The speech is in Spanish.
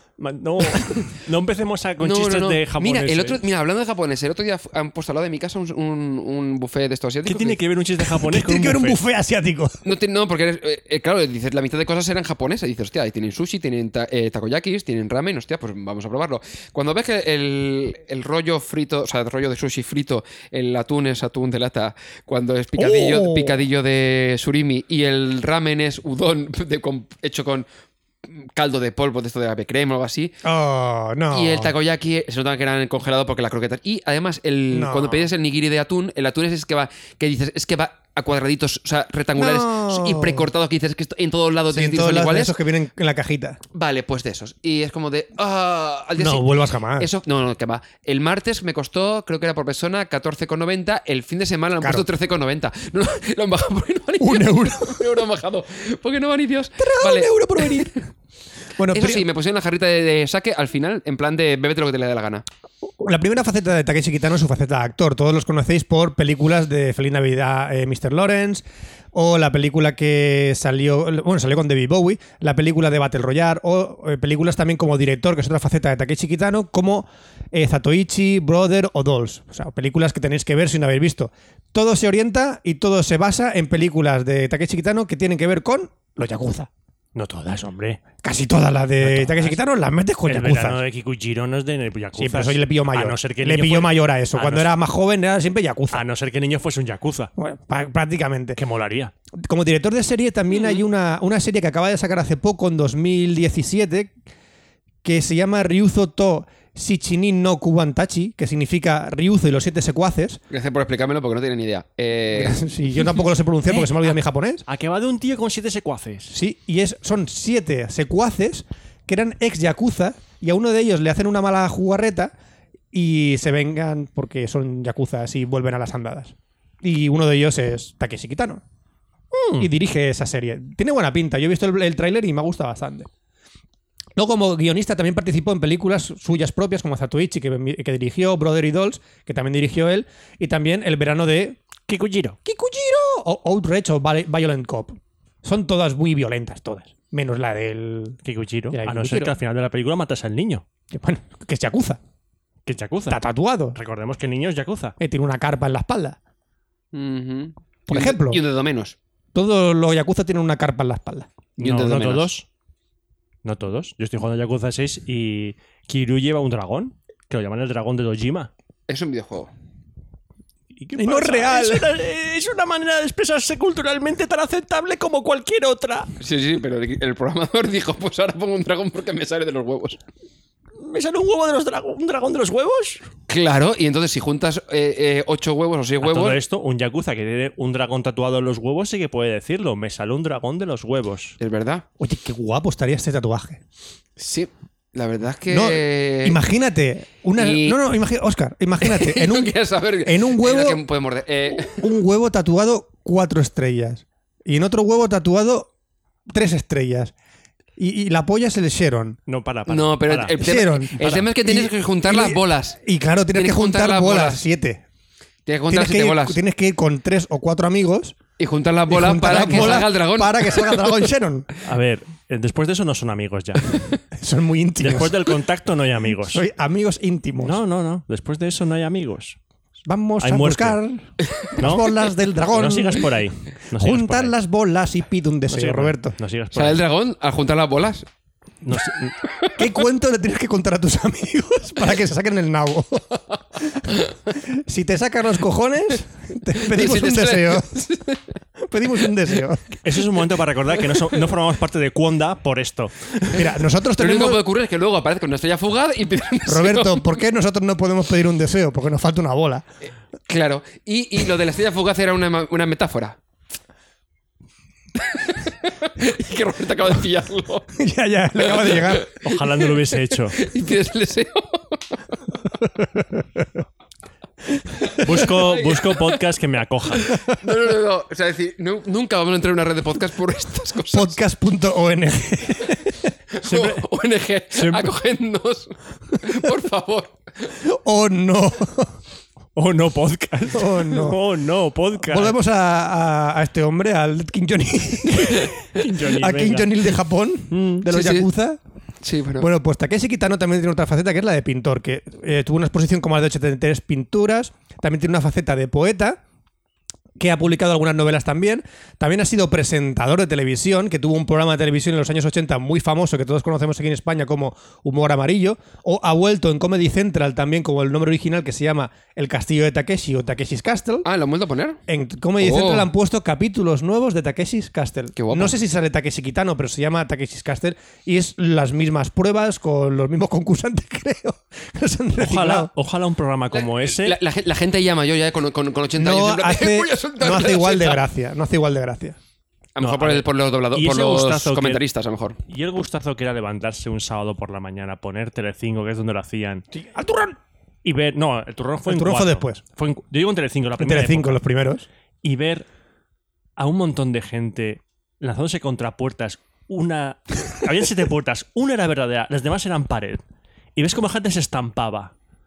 Man, No, no empecemos a, con No, no, chistes no. de japonés. Mira, el ¿eh? otro, mira, hablando de japonés, el otro día fu- han puesto al lado de mi casa un, un, un buffet de estos asiáticos. ¿Qué tiene que ver un chiste de japonés con Tiene un que ver un buffet? buffet asiático. No, te- no, porque eres- eh, eh, claro, dices, la mitad de cosas eran japonesas. Dices, hostia, ahí tienen sushi, tienen ta- eh, takoyakis, tienen ramen, hostia, pues vamos a probarlo. Cuando ves que el, el rollo frito, o sea, el rollo de sushi frito, el atún es atún de lata, cuando es picadillo, Oh. picadillo de surimi y el ramen es udon de- con- hecho con caldo de polvo de esto de ave crema o algo así. Oh, no. Y el takoyaki se notaba que eran congelados porque las croquetas. Y además, el, No. cuando pedías el nigiri de atún, el atún es, es que va, que dices, es que va a cuadraditos, o sea, rectangulares No. y precortados que dices que esto- en todos lados Sí, de en todos son lados de iguales. esos que vienen en la cajita. Vale, pues de esos. Y es como de. ah, al día No siguiente- vuelvas jamás. Eso, no, no, que va. El martes me costó, creo que era por persona, 14,90. El fin de semana lo han Claro. puesto 13,90. No, no, lo han bajado porque no van ni Un Dios. euro. Un euro han bajado. Porque no van ni Dios. Vale. euro por venir. Bueno, Eso pri- sí, me pusieron la jarrita de, de saque al final, en plan de bébete lo que te le dé la gana. la primera faceta de Takeshi Kitano es su faceta de actor. Todos los conocéis por películas de Feliz Navidad, eh, Mr. Lawrence, o la película que salió, bueno, salió con David Bowie, la película de Battle Royale, o eh, películas también como director, que es otra faceta de Takeshi Kitano, como eh, Zatoichi, Brother o Dolls. O sea, películas que tenéis que ver si no habéis visto. Todo se orienta y todo se basa en películas de Takeshi Kitano que tienen que ver con los Yakuza. No todas, hombre. Casi todas las de Takeshi Kitano las metes con el Pues Yakuza. verano de Kikujiro no es de Yakuza. Sí, pero eso yo le pillo mayor. A no ser que el le niño pillo fuera- mayor a eso. a Cuando no era ser- más joven era siempre Yakuza. A no ser que el niño fuese un Yakuza. Bueno, pa- prácticamente. Que molaría. Como director de serie también hay Mm. una, una serie que acaba de sacar hace poco, en 2017, que se llama Ryuzo to Shichinin no Kubantachi, que significa Ryuzo y los siete secuaces. Gracias por explicármelo porque no tiene ni idea. Eh, Sí, yo tampoco lo sé pronunciar porque se me ha olvidado mi japonés. Eh, ¿A que va de un tío con siete secuaces? Sí, y es, son siete secuaces que eran ex yakuza y a uno de ellos le hacen una mala jugarreta y se vengan porque son yakuzas y vuelven a las andadas. Y uno de ellos es Takeshi Kitano. Hmm. Y dirige esa serie. Tiene buena pinta. Yo he visto el, el tráiler y me ha gustado bastante. Luego, como guionista, también participó en películas suyas propias, como Zatoichi, que, que dirigió, Brother y Dolls, que también dirigió él, y también El verano de Kikujiro. Kikujiro o Outrage o Vi- Violent Cop. Son todas muy violentas, todas. Menos la del. Kikujiro. Ya, A no ser Kikujiro. que al final de la película matas al niño. Que, bueno, que es Yakuza. Que es Yakuza. Está tatuado. Recordemos que el niño es Yakuza. eh, tiene una carpa en la espalda. ujú. Por Y un- ejemplo. Y un dedo menos. Todos los Yakuza tienen una carpa en la espalda. Y un No, dedo no menos. todos. No todos. Yo estoy jugando a Yakuza 6 y Kiryu lleva un dragón. Que lo llaman el dragón de Dojima. Es un videojuego. ¿Y, qué Y no es pasa? real. Es una, es una manera de expresarse culturalmente tan aceptable como cualquier otra. Sí, sí, pero el, el programador dijo, pues ahora pongo un dragón porque me sale de los huevos. ¿Me sale un huevo de los drago- un dragón de los huevos? Claro, y entonces si juntas eh, eh, ocho huevos o seis A todo huevos... esto, un yakuza que tiene un dragón tatuado en los huevos sí que puede decirlo. Me sale un dragón de los huevos. Es verdad. Oye, qué guapo estaría este tatuaje. Sí, la verdad es que... No, imagínate. Una, y- No, no, imagi- Oscar, imagínate. En No un, quiero saber en un huevo- lo que puede morder. Eh, un huevo tatuado cuatro estrellas. Y en otro huevo tatuado tres estrellas. Y, y la polla es el Sharon. No, para, para. no, pero el- para. el, tema, Sharon, el para. tema es que tienes Y- que juntar y- las bolas. Y claro, tienes, que juntar, las bolas. Siete. Tienes que juntar tienes, siete que ir, bolas. tienes que ir con tres o cuatro amigos Y juntar las y bolas juntar para las que bolas salga el dragón. Para que salga el dragón Sharon. A ver, eh, después de eso no son amigos ya. Son muy íntimos. Después del contacto no hay amigos. Soy amigos íntimos. No, no, no. Después de eso no hay amigos. Vamos Hay a muerte. buscar las ¿No? bolas del dragón. No sigas por ahí. No sigas por Juntar ahí. las bolas y pide un No deseo, sigas por- Roberto. No sigas por ¿Sale el ahí. dragón al juntar las bolas? No si- ¿Qué cuento le tienes que contar a tus amigos para que se saquen el nabo? si te sacan los cojones, te pedimos Si te un sale- deseo. pedimos un deseo. Eso es un momento para recordar que no, so- no formamos parte de Cuonda por esto. Mira, nosotros Lo único que tenemos... puede ocurrir es que luego aparezca una estrella fugaz y pide un deseo. Roberto, ¿por qué nosotros no podemos pedir un deseo? Porque nos falta una bola. Claro. Y, y lo de la estrella fugaz era una, ma- una metáfora. y que Roberto acaba de pillarlo. ya, ya, le acaba de llegar. Ojalá no lo hubiese hecho. Y tienes el deseo. Busco, busco podcast que me acoja. No, no, no, no. O sea, es decir, nu- nunca vamos a entrar en una red de podcast por estas cosas. Podcast.ong. Siempre- O- ONG, siempre- acogednos. Por favor. Oh, no. Oh no, podcast. Oh, no. Oh no, podcast. Volvemos a, a- a este hombre, al King Johnny. King Johnny, a King venga. Johnny de Japón, de los Mm. Sí, sí. Yakuza. Sí, bueno. Bueno, pues Takeshi Kitano también tiene otra faceta que es la de pintor, que eh, tuvo una exposición con más de 83 pinturas, también tiene una faceta de poeta, que ha publicado algunas novelas también, también ha sido presentador de televisión, que tuvo un programa de televisión en los años 80 muy famoso, que todos conocemos aquí en España como Humor Amarillo, o ha vuelto en Comedy Central también como el nombre original que se llama El Castillo de Takeshi o Takeshi's Castle. Ah, ¿lo han vuelto a poner? En Comedy Oh. Central han puesto capítulos nuevos de Takeshi's Castle. Qué guapo. No sé si sale Takeshi Kitano, pero se llama Takeshi's Castle y es las mismas pruebas con los mismos concursantes, creo. Los han reciclado. Ojalá, ojalá un programa como ese. La, la gen- la gente llama yo ya con, con, con 80 años. No en plan, hace, "Voy a soltar no hace una igual de seta". gracia. No hace igual de gracia. A lo mejor No, por, a el- ver. por los, doblado- Y por ese los gustazo que- comentaristas, a lo mejor. Y el gustazo que era levantarse un sábado por la mañana, poner Telecinco, que es donde lo hacían. ¡Al turrón! Y ver. No, el turrón fue El en turrón fue cuatro. después. Fue en- yo digo en Telecinco, la primera. Telecinco, época. los primeros. Y ver a un montón de gente lanzándose contra puertas. Una. Habían siete puertas. Una era verdadera, las demás eran pared. Y ves cómo la gente se estampaba.